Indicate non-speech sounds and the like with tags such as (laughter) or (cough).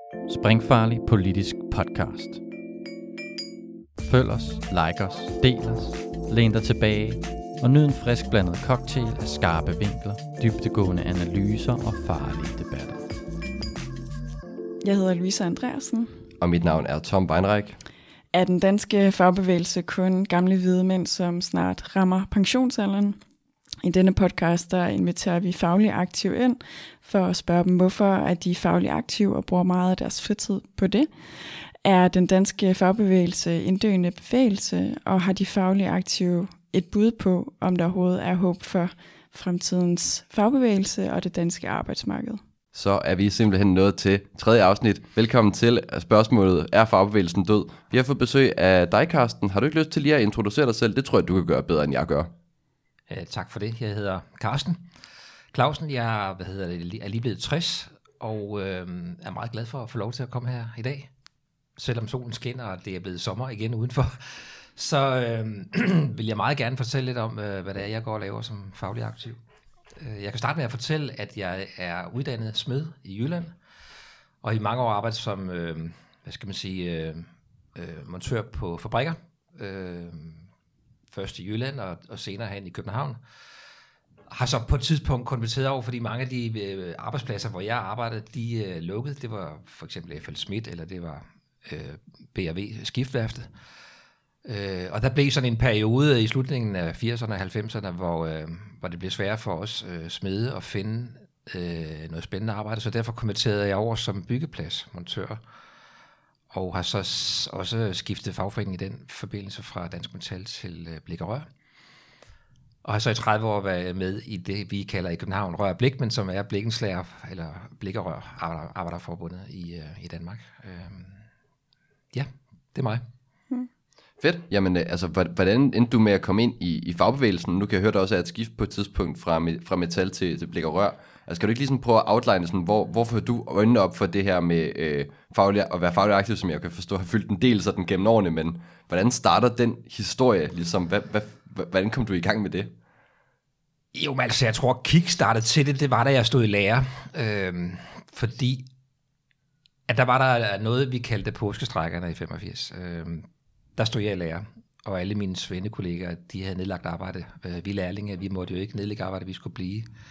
Springfarlig politisk podcast. Følg os, like os, del os, læn dig tilbage og nyd en frisk blandet cocktail af skarpe vinkler, dybtegående analyser og farlige debatter. Jeg hedder Louise Andreasen. Og mit navn er Tom Beinreich. Er den danske fagbevægelse kun gamle hvide mænd, som snart rammer pensionsalderen? I denne podcast der inviterer vi faglige aktive ind for at spørge dem, hvorfor er de faglige aktive og bruger meget af deres fritid på det. Er den danske fagbevægelse en døende bevægelse, og har de faglige aktive et bud på, om der overhovedet er håb for fremtidens fagbevægelse og det danske arbejdsmarked? Så er vi simpelthen nået til tredje afsnit. Velkommen til spørgsmålet, er fagbevægelsen død? Vi har fået besøg af dig, Karsten. Har du ikke lyst til lige at introducere dig selv? Det tror jeg, du kan gøre bedre, end jeg gør. Øh, tak for det. Jeg hedder Carsten Clausen. Jeg hvad hedder det, er lige blevet 60, og øh, er meget glad for at få lov til at komme her i dag. Selvom solen skinner, og det er blevet sommer igen udenfor, (laughs) så øh, (clears throat) vil jeg meget gerne fortælle lidt om, øh, hvad det er, jeg går og laver som faglig aktiv. Øh, jeg kan starte med at fortælle, at jeg er uddannet smed i Jylland, og i mange år arbejdet som, øh, hvad skal man sige, øh, øh, montør på fabrikker. Øh, først i Jylland og, og senere hen i København. Har så på et tidspunkt konverteret over, fordi mange af de øh, arbejdspladser, hvor jeg arbejdede, de øh, lukkede. Det var for eksempel FL Schmidt, eller det var øh, BRV Skiftværftet. Øh, og der blev sådan en periode i slutningen af 80'erne og 90'erne, hvor, øh, hvor det blev sværere for os øh, smede at finde øh, noget spændende arbejde, så derfor konverterede jeg over som byggepladsmontør og har så også skiftet fagforening i den forbindelse fra Dansk Metal til øh, Blik og Rør. Og har så i 30 år været med i det, vi kalder i København Rør Blik, men som er Blikkenslager, eller Blik og Rør Arbejderforbundet i, øh, i Danmark. Øh, ja, det er mig. Hmm. Fedt. Jamen, øh, altså, hvordan endte du med at komme ind i, i fagbevægelsen? Nu kan jeg høre, der også er et skift på et tidspunkt fra, fra metal til, til blik og rør. Altså, kan du ikke ligesom prøve at outline, sådan, hvor, hvorfor du øjnene op for det her med øh, faglig, at være faglig aktiv, som jeg kan forstå har fyldt en del sådan gennem årene, men hvordan starter den historie? Ligesom, hvad, hvad, hvordan kom du i gang med det? Jo, men altså, jeg tror, kickstartet til det, det var, da jeg stod i lære. Øhm, fordi at der var der noget, vi kaldte påskestrækkerne i 85. Øhm, der stod jeg i lære, og alle mine svendekollegaer, de havde nedlagt arbejde. Øh, vi lærlinge, vi måtte jo ikke nedlægge arbejde, vi skulle blive.